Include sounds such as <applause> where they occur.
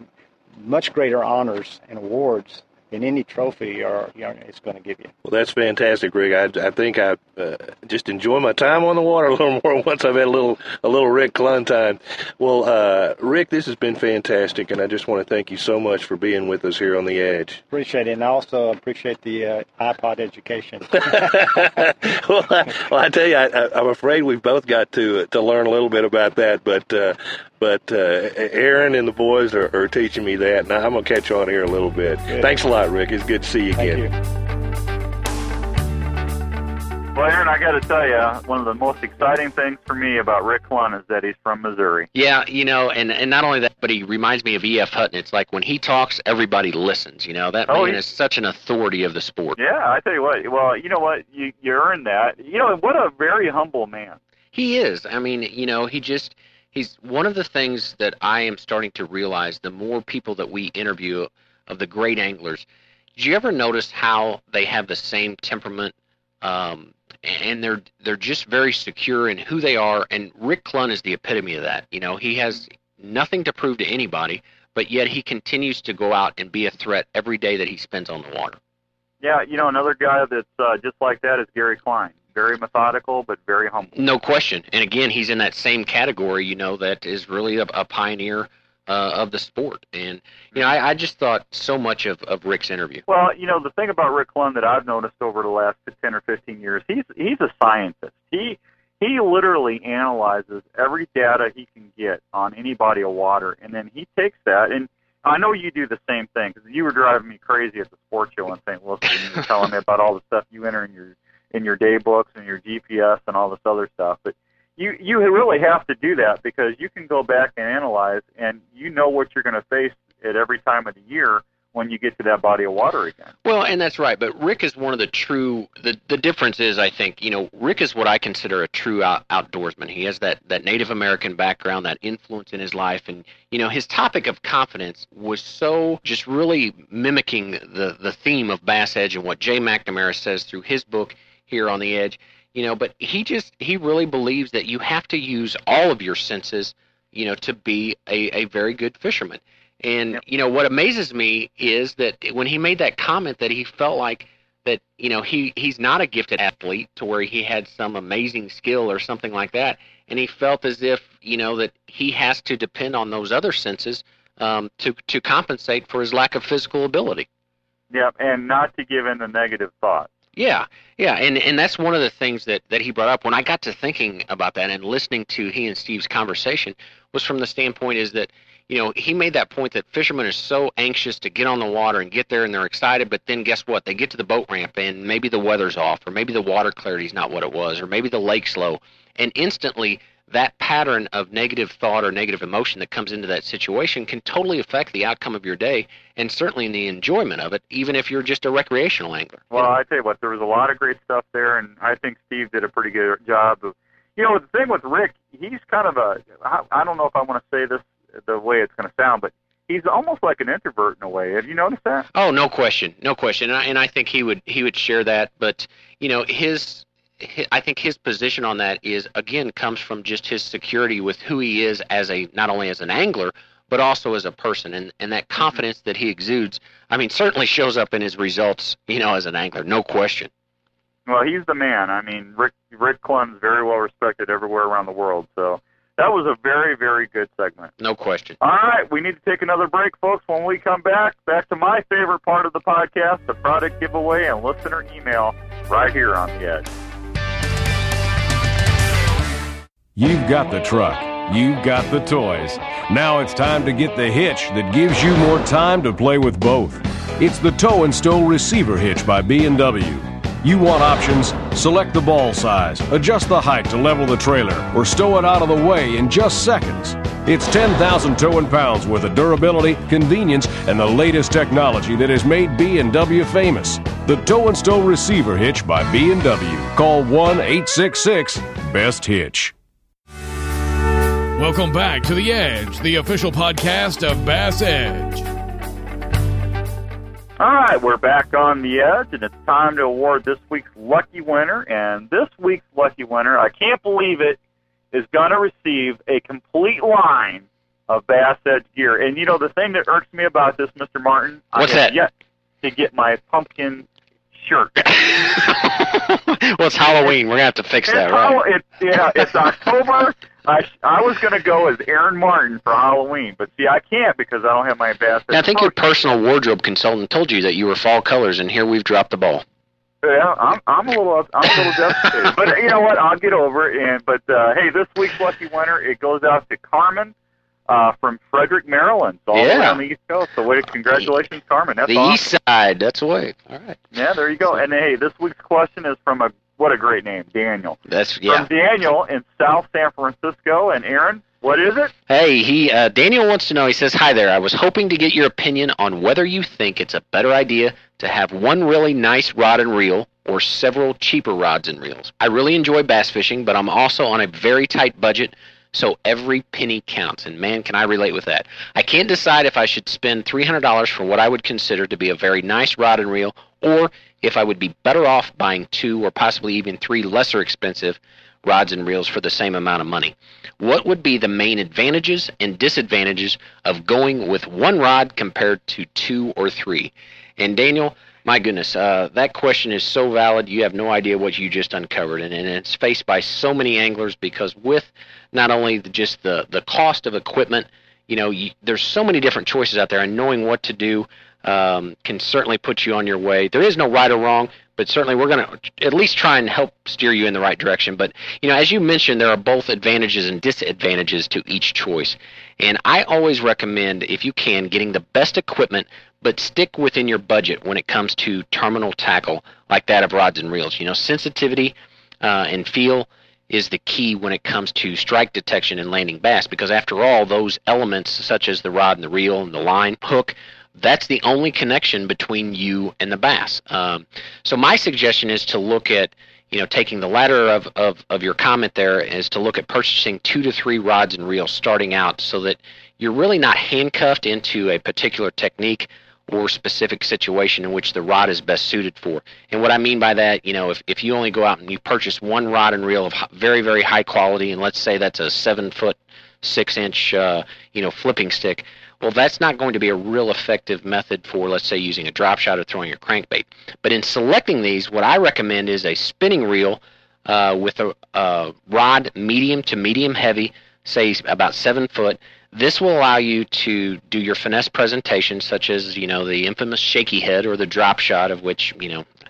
much greater honors and awards than any trophy or you know, it's going to give you. Well, that's fantastic, Rick. I, I think I uh, just enjoy my time on the water a little <laughs> more once I've had a little a little Rick Clunn time. Well, uh, Rick, this has been fantastic, and I just want to thank you so much for being with us here on the Edge. Appreciate it, and I also appreciate the uh, iPod education. <laughs> well, I, well, I tell you, I, am afraid we've both got to to learn a little bit about that, but uh, but uh, Aaron and the boys are, are, teaching me that, and I'm gonna catch on here a little bit. Good. Thanks a lot, Rick. It's good to see you Thank again. You. Well, Aaron, I got to tell you, one of the most exciting things for me about Rick Clunn is that he's from Missouri. Yeah, you know, and and not only that, but he reminds me of E.F. Hutton. It's like when he talks, everybody listens. You know, that oh, man he, is such an authority of the sport. Yeah, I tell you what. Well, you know what, you you earned that. You know, what a very humble man. He is. I mean, you know, he just he's one of the things that I am starting to realize the more people that we interview of the great anglers. Did you ever notice how they have the same temperament? Um, and they're they're just very secure in who they are. And Rick Clunn is the epitome of that. You know, he has nothing to prove to anybody, but yet he continues to go out and be a threat every day that he spends on the water. Yeah, you know, another guy that's uh, just like that is Gary Klein very methodical but very humble. No question. And again, he's in that same category, you know, that is really a, a pioneer uh, of the sport. And you know, I, I just thought so much of, of Rick's interview. Well, you know, the thing about Rick Clunn that I've noticed over the last ten or fifteen years, he's he's a scientist. He he literally analyzes every data he can get on any body of water, and then he takes that and. I know you do the same thing because you were driving me crazy at the sports show in St. Louis. And you were telling me about all the stuff you enter in your in your day books and your GPS and all this other stuff. But you you really have to do that because you can go back and analyze, and you know what you're going to face at every time of the year when you get to that body of water again. Well, and that's right. But Rick is one of the true. The the difference is, I think, you know, Rick is what I consider a true out, outdoorsman. He has that that Native American background, that influence in his life, and you know, his topic of confidence was so just really mimicking the the theme of Bass Edge and what Jay McNamara says through his book here on the Edge. You know, but he just he really believes that you have to use all of your senses, you know, to be a, a very good fisherman. And Yep. you know what amazes me is that when he made that comment that he felt like that you know he he's not a gifted athlete to where he had some amazing skill or something like that, and he felt as if you know that he has to depend on those other senses um, to to compensate for his lack of physical ability. Yep, and not to give in to negative thoughts. Yeah, yeah, and and that's one of the things that that he brought up when I got to thinking about that and listening to he and Steve's conversation was from the standpoint is that you know he made that point that fishermen are so anxious to get on the water and get there and they're excited, but then guess what? They get to the boat ramp and maybe the weather's off, or maybe the water clarity's not what it was, or maybe the lake's low, and instantly that pattern of negative thought or negative emotion that comes into that situation can totally affect the outcome of your day and certainly in the enjoyment of it, even if you're just a recreational angler. Well, I tell you what, there was a lot of great stuff there, and I think Steve did a pretty good job of. You know, the thing with Rick, he's kind of a. I I don't know if I want to say this the way it's going to sound, but he's almost like an introvert in a way. Have you noticed that? Oh, no question, no question, and I, and I think he would he would share that. But you know, his, hi I think his position on that is again comes from just his security with who he is as a not only as an angler but also as a person, and and that mm-hmm. confidence that he exudes. I mean, certainly shows up in his results. You know, as an angler, no question. Well, he's the man. I mean, Rick Rick Clunn's very well respected everywhere around the world. So that was a very very good segment. No question. All right, we need to take another break, folks. When we come back, back to my favorite part of the podcast, the product giveaway and listener email, right here on the Edge. You've got the truck. You've got the toys. Now it's time to get the hitch that gives you more time to play with both. It's the Tow and Stow Receiver Hitch by B&W. You want options? Select the ball size, adjust the height to level the trailer, or stow it out of the way in just seconds. It's 10,000 towing pounds worth of durability, convenience, and the latest technology that has made B&W famous. The Tow and Stow Receiver Hitch by B&W. Call 1-866-BEST-HITCH. Welcome back to The Edge, the official podcast of Bass Edge. All right, we're back on the edge, and it's time to award this week's lucky winner. And this week's lucky winner, I can't believe it, is going to receive a complete line of Bass Edge gear. And you know the thing that irks me about this, Mr. Martin, What's I have that? yet to get my pumpkin shirt. <laughs> well, it's Halloween. We're gonna have to fix It's that, Hall- right? It's, yeah, it's <laughs> October. I I was going to go as Aaron Martin for Halloween, but see, I can't because I don't have my Bass Edge. Now, I think your personal wardrobe consultant told you that you were fall colors, and here we've dropped the ball. Yeah, I'm I'm a little I'm a little devastated, <laughs> but you know what? I'll get over it. And but uh, hey, this week's lucky winner it goes out to Carmen uh, from Frederick, Maryland, so all the way on the East Coast. So, wait, congratulations, Carmen. That's the awesome. east side. That's away. All right. Yeah, there you go. And hey, this week's question is from a what a great name, Daniel. That's yeah. From Daniel in South San Francisco. And Aaron, what is it? Hey, he uh, Daniel wants to know. He says, "Hi there. I was hoping to get your opinion on whether you think it's a better idea to have one really nice rod and reel or several cheaper rods and reels. I really enjoy bass fishing, but I'm also on a very tight budget." So every penny counts, and man, can I relate with that. I can't decide if I should spend $300 for what I would consider to be a very nice rod and reel, or if I would be better off buying two or possibly even three lesser expensive rods and reels for the same amount of money. What would be the main advantages and disadvantages of going with one rod compared to two or three? And Daniel, my goodness, uh, that question is so valid. You have no idea what you just uncovered, and, and it's faced by so many anglers because with not only the, just the the cost of equipment, you know, you, there's so many different choices out there, and knowing what to do um, can certainly put you on your way. There is no right or wrong, but certainly we're going to at least try and help steer you in the right direction. But you know, as you mentioned, there are both advantages and disadvantages to each choice, and I always recommend, if you can, getting the best equipment, but stick within your budget when it comes to terminal tackle like that of rods and reels. You know, sensitivity uh, and feel is the key when it comes to strike detection and landing bass because after all those elements such as the rod and the reel and the line hook that's the only connection between you and the bass. Um, so my suggestion is to look at, you know, taking the latter of, of, of your comment there is to look at purchasing two to three rods and reels starting out so that you're really not handcuffed into a particular technique or specific situation in which the rod is best suited for. And what I mean by that, you know, if, if you only go out and you purchase one rod and reel of very, very high quality, and let's say that's a seven foot, six inch, uh, you know, flipping stick, well, that's not going to be a real effective method for, let's say, using a drop shot or throwing your crankbait. But in selecting these, what I recommend is a spinning reel uh, with a, a rod medium to medium heavy, say about seven foot. This will allow you to do your finesse presentation, such as you know the infamous shaky head or the drop shot, of which you know